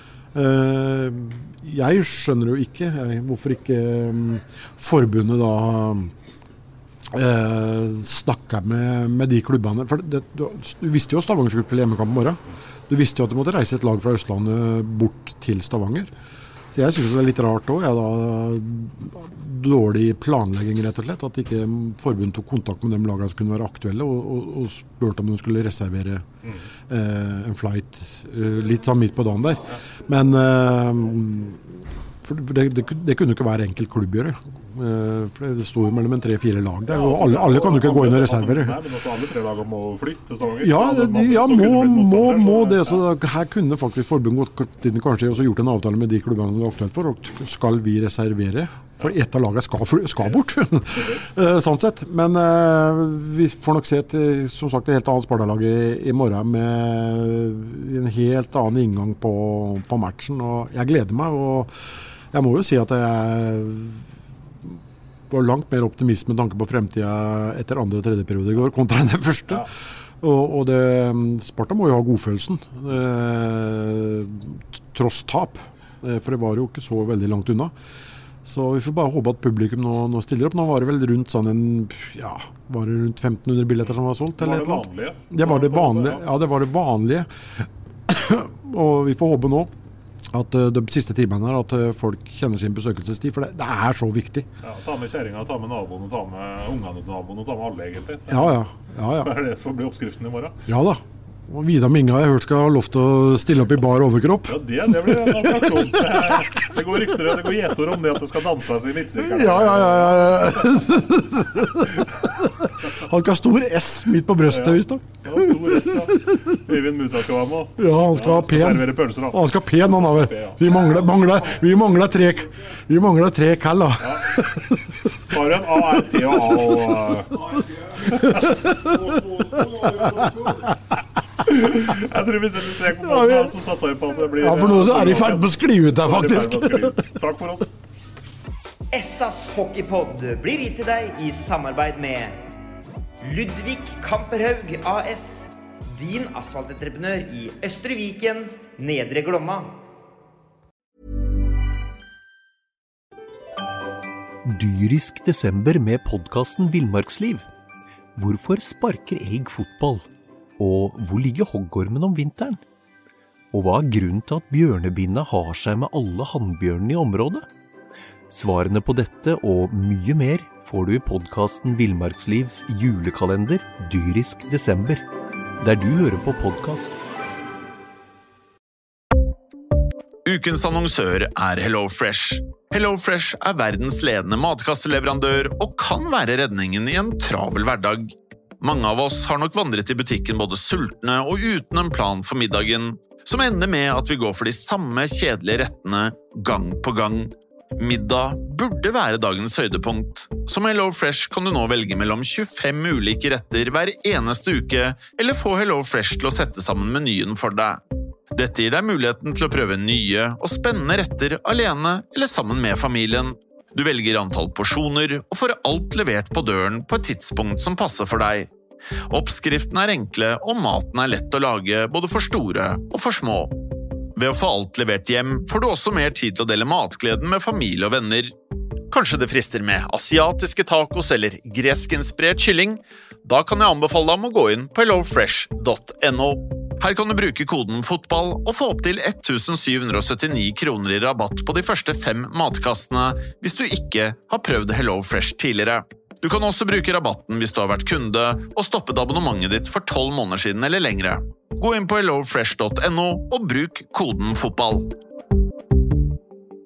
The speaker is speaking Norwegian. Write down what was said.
Uh, jeg skjønner jo ikke hvorfor ikke um, forbundet da uh, snakker med, med, de klubbene. For det, du, du, visste jo Stavanger skulle spille hjemmekamp i morgen. Du visste jo at du måtte reise et lag fra Østlandet bort til Stavanger. Så jeg syns det er litt rart òg. Dårlig planlegging, rett og slett. At ikke forbundet tok kontakt med de lagene som kunne være aktuelle, og, og, og spurte om de skulle reservere mm. eh, en flight eh, litt sånn midt på dagen der. Men eh, det, det, det, kunne ikke hver enkelt klubb gjøre. Eh, for Det sto mellom en tre-fire lag der, og alle, alle kan jo ikke gå inn og reservere. Nei, men også alle tre lagene må flytte til Stavanger? Ja, de, ja må, må, må det. Så her kunne faktisk forbundet kanskje også gjort en avtale med de klubbene det er aktuelt for. Og skal vi reservere? For ett av lagene skal, skal bort. Eh, sånn sett. Men uh, vi får nok se et, som sagt, et helt annet Sparta-lag i, i, morgen med en helt annen inngang på, på matchen. Og jeg gleder meg. og jeg må jo si at jeg var langt mer optimist med tanke på fremtida etter andre og tredje periode i går, kontra den første. Ja. Og, og det, Sparta må jo ha godfølelsen, eh, tross tap. Eh, for det var jo ikke så veldig langt unna. Så vi får bare håpe at publikum nå, nå stiller opp. Nå var det vel rundt sånn en, ja, var det rundt 1500 billetter som var solgt? Eller var det vanlige? Det var det vanlige. Ja, det var det vanlige. og vi får håpe nå at uh, de siste timene her, at uh, folk kjenner sin besøkelsestid. For det, det er så viktig. Ja, Ta med kjerringa, ta med naboen, ta med ungene til naboen, og ta med alle, egentlig. Ja, ja. ja, ja. Det for å bli oppskriften i morgen? Ja da. Og Vidar Minga jeg hørt skal ha lov til å stille opp i bar overkropp. Ja, Det, det blir en attraksjon. Det går rykter det går gjetord om det at det skal danses i midtsirkelen. Ja, ja, ja, ja. Han kan ha stor S midt på brøstet, visstnok. Ja, stor Øyvind Musa skal være med. Ja, han skal ha pen. servere pølser, da. Han skal ha pen, han har vel. Vi mangler, mangler, vi mangler tre Vi mangler tre kall, da. Har du en A, R, T og A og Jeg tror vi setter strek på båten, så satser vi på at det blir Ja, for nå så er de i ferd med å skli ut der, er faktisk. Takk for oss. Essas hockeypod blir gitt til deg i samarbeid med Ludvig Kamperhaug AS. Din asfaltentreprenør i Østre Viken, Nedre Glomma. Dyrisk desember med podkasten Villmarksliv. Hvorfor sparker elg fotball? Og hvor ligger hoggormen om vinteren? Og hva er grunnen til at bjørnebinna har seg med alle hannbjørnene i området? Svarene på dette og mye mer får du i podkasten Villmarkslivs julekalender Dyrisk desember, der du hører på podkast. Ukens annonsør er HelloFresh. HelloFresh er verdens ledende matkasseleverandør og kan være redningen i en travel hverdag. Mange av oss har nok vandret i butikken både sultne og uten en plan for middagen, som ender med at vi går for de samme kjedelige rettene gang på gang. Middag burde være dagens høydepunkt. Som HelloFresh kan du nå velge mellom 25 ulike retter hver eneste uke, eller få HelloFresh til å sette sammen menyen for deg. Dette gir deg muligheten til å prøve nye og spennende retter alene eller sammen med familien. Du velger antall porsjoner og får alt levert på døren på et tidspunkt som passer for deg. Oppskriftene er enkle, og maten er lett å lage både for store og for små. Ved å få alt levert hjem får du også mer tid til å dele matgleden med familie og venner. Kanskje det frister med asiatiske tacos eller greskinspirert kylling? Da kan jeg anbefale deg om å gå inn på hellofresh.no. Her kan du bruke koden FOTBALL og få opptil 1779 kroner i rabatt på de første fem matkastene hvis du ikke har prøvd HelloFresh tidligere. Du kan også bruke rabatten hvis du har vært kunde og stoppet abonnementet ditt for tolv måneder siden eller lengre. Gå inn på hellofresh.no og bruk koden FOTBALL.